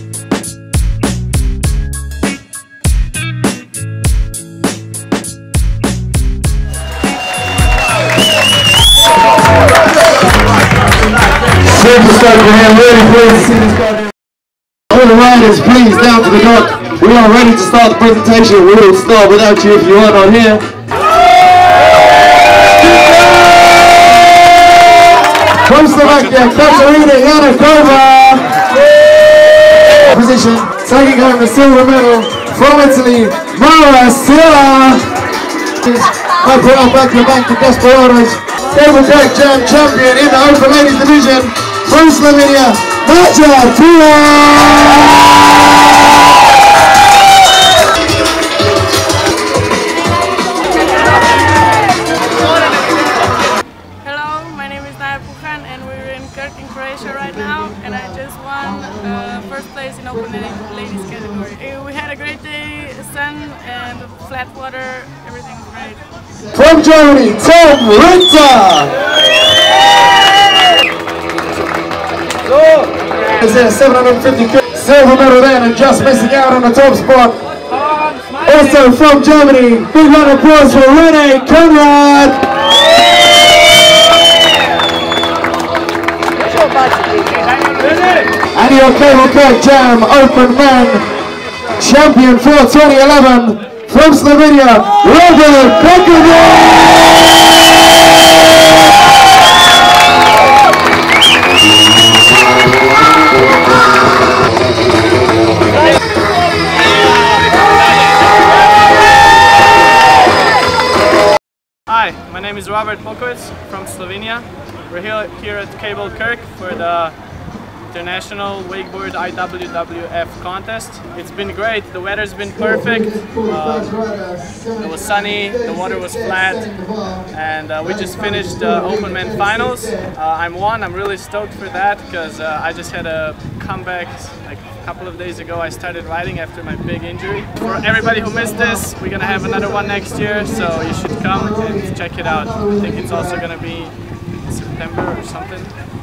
Please, down to the dock. We are ready to start the presentation. We will start without you if you are not here. From Slovakia, Katarina Yanakova. Position, taking home the silver medal from Italy, Mara Silla. Up for our back to back to Desperados. Cable Krk Jam champion in the Open Ladies Division from Slovenia, Maja Tua. Hello, my name is Naya Puhan and we're in Krk in Croatia right now and I just won uh, first place in open ladies category. Uh, We had a great day, sun and flat water, everything was great. From Germany, Tom Ritter. Is there 750 ki- silver medal there and just missing out on the top spot. Also from Germany, big round of applause for Rene Conrad. And your Cable Krk Jam Open Man champion for 2011 from Slovenia, Robert Pekovic. Name is Robert Pokovic from Slovenia. We're here, here at Cable Krk for the International Wakeboard IWWF contest. It's been great, the weather's been perfect. Um, it was sunny, the water was flat, and uh, we just finished the Open Men finals. Uh, I'm one, I'm really stoked for that because uh, I just had a comeback like couple of days ago. I started riding after my big injury. For everybody who missed this, we're gonna have another one next year, so you should come and check it out. I think it's also gonna be September or something.